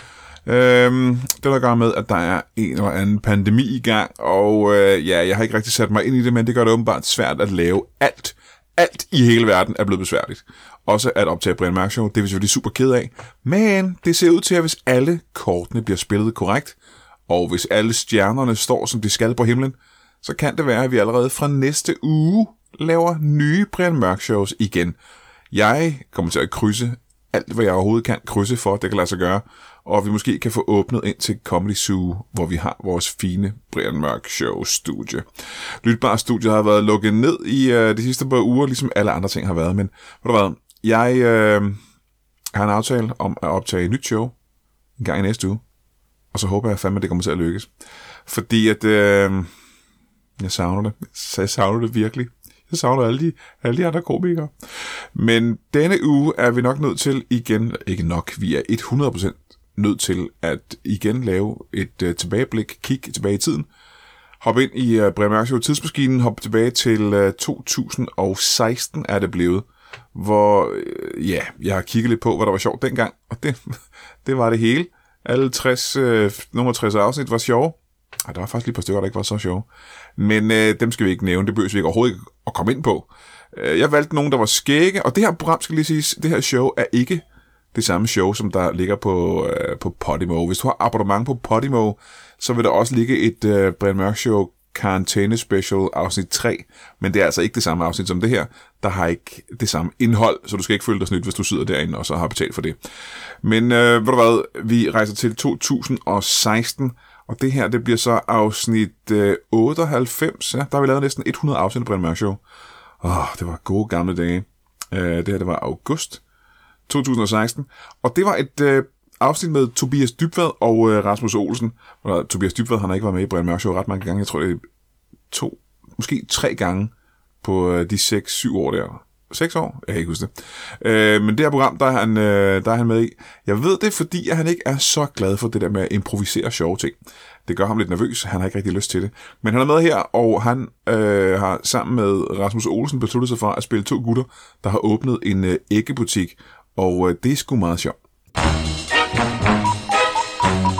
Øhm, det der gør med, at der er en eller anden pandemi i gang, og øh, ja, jeg har ikke rigtig sat mig ind i det, men det gør det åbenbart svært at lave alt. Alt i hele verden er blevet besværligt. Også at optage Brian Mørk Show, det er vi selvfølgelig super ked af. Men det ser ud til, at hvis alle kortene bliver spillet korrekt, og hvis alle stjernerne står, som de skal på himlen, så kan det være, at vi allerede fra næste uge laver nye Brian Mørk shows igen. Jeg kommer til at krydse alt, hvad jeg overhovedet kan krydse for, det kan lade sig gøre, og vi måske kan få åbnet ind til Comedy Zoo, hvor vi har vores fine Brian Mørk Show studie. Lytbar studie har været lukket ned i øh, de sidste par uger, ligesom alle andre ting har været, men ved du hvad, jeg øh, har en aftale om at optage et nyt show en gang i næste uge, og så håber jeg fandme, at det kommer til at lykkes. Fordi at... Øh, jeg savner det. Så jeg savner det virkelig. Jeg savner alle de, alle de andre komikere. Men denne uge er vi nok nødt til igen, ikke nok, vi er 100% nødt til at igen lave et øh, tilbageblik, kig tilbage i tiden, hoppe ind i øh, Brian Mørk Show tidsmaskinen, hoppe tilbage til øh, 2016 er det blevet, hvor øh, ja, jeg har kigget lidt på, hvad der var sjovt dengang, og det, det var det hele. Alle 60, øh, nummer 60 afsnit var sjove. Ej, der var faktisk lige et par stykker, der ikke var så sjove. Men øh, dem skal vi ikke nævne, det behøver vi ikke overhovedet ikke at komme ind på. Øh, jeg valgte nogen, der var skægge, og det her program, skal lige siges, det her show er ikke det samme show, som der ligger på, øh, på Podimo. Hvis du har abonnement på Podimo, så vil der også ligge et øh, Brian Mørk Show Karantæne Special afsnit 3, men det er altså ikke det samme afsnit som det her. Der har ikke det samme indhold, så du skal ikke føle dig snydt, hvis du sidder derinde og så har betalt for det. Men øh, ved du hvad, vi rejser til 2016, og det her, det bliver så afsnit øh, 98. Ja, der har vi lavet næsten 100 afsnit af Brian Mørk Show. Åh, det var gode gamle dage. Øh, det her, det var august 2016. Og det var et øh, afsnit med Tobias Dybvad og øh, Rasmus Olsen. Og, Tobias Dybvad, han har ikke været med i Brian Mørk Show ret mange gange. Jeg tror, det er to, måske tre gange på øh, de 6-7 år der. 6 år? Jeg kan ikke huske det. Øh, men det her program, der er, han, øh, der er han med i. Jeg ved det, fordi at han ikke er så glad for det der med at improvisere sjove ting. Det gør ham lidt nervøs. Han har ikke rigtig lyst til det. Men han er med her, og han øh, har sammen med Rasmus Olsen besluttet sig for at spille to gutter, der har åbnet en øh, æggebutik. Og øh, det er sgu meget sjovt.